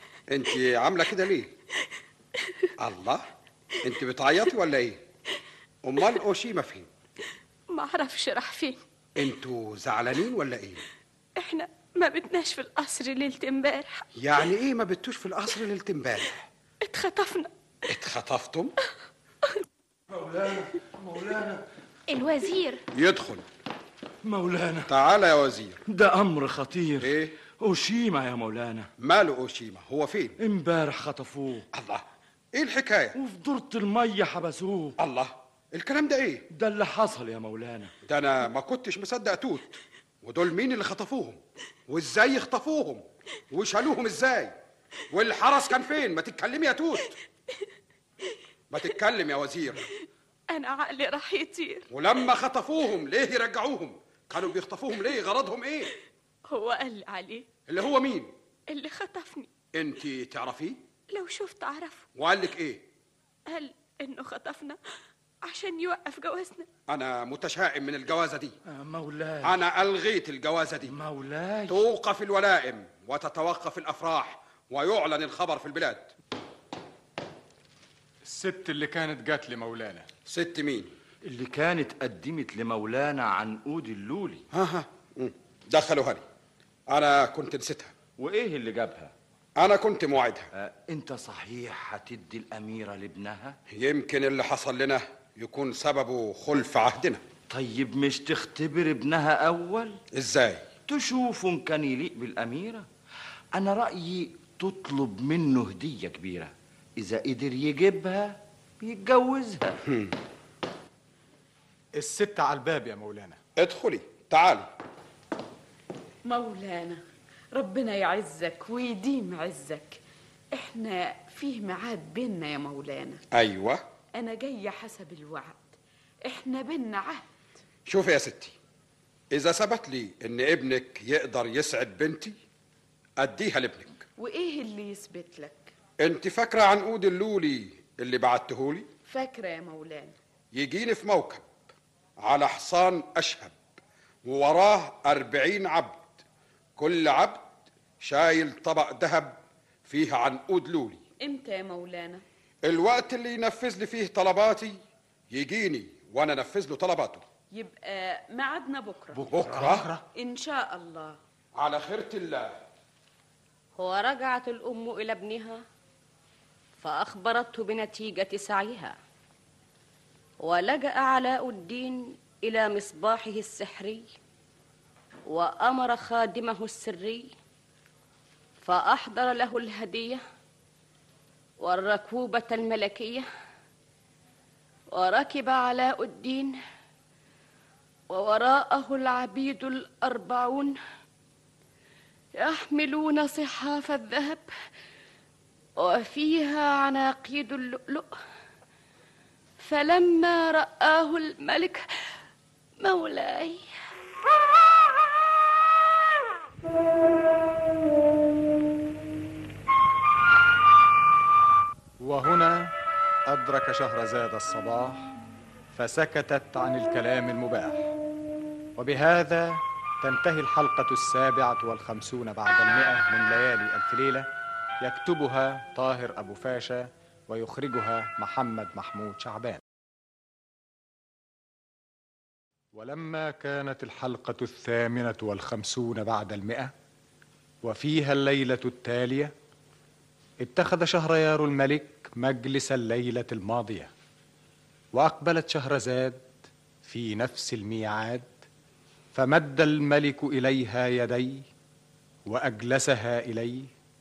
انت عامله كده ليه الله انت بتعيطي ولا ايه امال اوشيما فين ما اعرفش راح فين انتوا زعلانين ولا ايه احنا ما بتناش في القصر ليله امبارح يعني ايه ما بتوش في القصر ليله امبارح اتخطفنا اتخطفتم مولانا مولانا الوزير يدخل مولانا تعالى يا وزير ده امر خطير ايه اوشيما يا مولانا ماله اوشيما هو فين امبارح خطفوه الله ايه الحكايه وفي دورة المية حبسوه الله الكلام ده ايه ده اللي حصل يا مولانا ده انا ما كنتش مصدق توت ودول مين اللي خطفوهم وازاي خطفوهم وشالوهم ازاي والحرس كان فين ما تتكلمي يا توت ما تتكلم يا وزير انا عقلي راح يطير ولما خطفوهم ليه يرجعوهم كانوا بيخطفوهم ليه غرضهم ايه هو قال لي عليه اللي هو مين اللي خطفني انت تعرفيه لو شفت اعرفه وقال لك ايه قال انه خطفنا عشان يوقف جوازنا انا متشائم من الجوازه دي آه، مولاي انا الغيت الجوازه دي مولاي توقف الولائم وتتوقف الافراح ويعلن الخبر في البلاد الست اللي كانت جات لي مولانا ست مين اللي كانت قدمت لمولانا عنقود اللولي ها ها دخلوا هني انا كنت نسيتها وايه اللي جابها انا كنت موعدها آه، انت صحيح هتدي الاميره لابنها يمكن اللي حصل لنا يكون سببه خلف عهدنا طيب مش تختبر ابنها اول ازاي تشوف ان كان يليق بالاميره انا رايي تطلب منه هديه كبيره اذا قدر يجيبها يتجوزها الست على الباب يا مولانا ادخلي تعالي مولانا ربنا يعزك ويديم عزك احنا فيه ميعاد بينا يا مولانا ايوه انا جايه حسب الوعد احنا بينا عهد شوفي يا ستي اذا ثبت لي ان ابنك يقدر يسعد بنتي اديها لابنك وايه اللي يثبت لك انت فاكره عنقود اللولي اللي بعتهولي فاكره يا مولانا يجيني في موكب على حصان أشهب ووراه أربعين عبد كل عبد شايل طبق ذهب فيه عنقود لولي امتى يا مولانا الوقت اللي ينفذ لي فيه طلباتي يجيني وأنا أنفذ له طلباته يبقى ميعادنا بكره بكرة ان شاء الله على خيرة الله ورجعت الام الى ابنها فاخبرته بنتيجه سعيها ولجا علاء الدين الى مصباحه السحري وامر خادمه السري فاحضر له الهديه والركوبه الملكيه وركب علاء الدين ووراءه العبيد الاربعون يحملون صحاف الذهب وفيها عناقيد اللؤلؤ فلما رآه الملك مولاي وهنا أدرك شهرزاد الصباح فسكتت عن الكلام المباح وبهذا تنتهي الحلقة السابعة والخمسون بعد المئة من ليالي ألف ليلة يكتبها طاهر أبو فاشا ويخرجها محمد محمود شعبان ولما كانت الحلقة الثامنة والخمسون بعد المئة وفيها الليلة التالية اتخذ شهريار الملك مجلس الليلة الماضية وأقبلت شهرزاد في نفس الميعاد فمد الملك إليها يديه وأجلسها إليه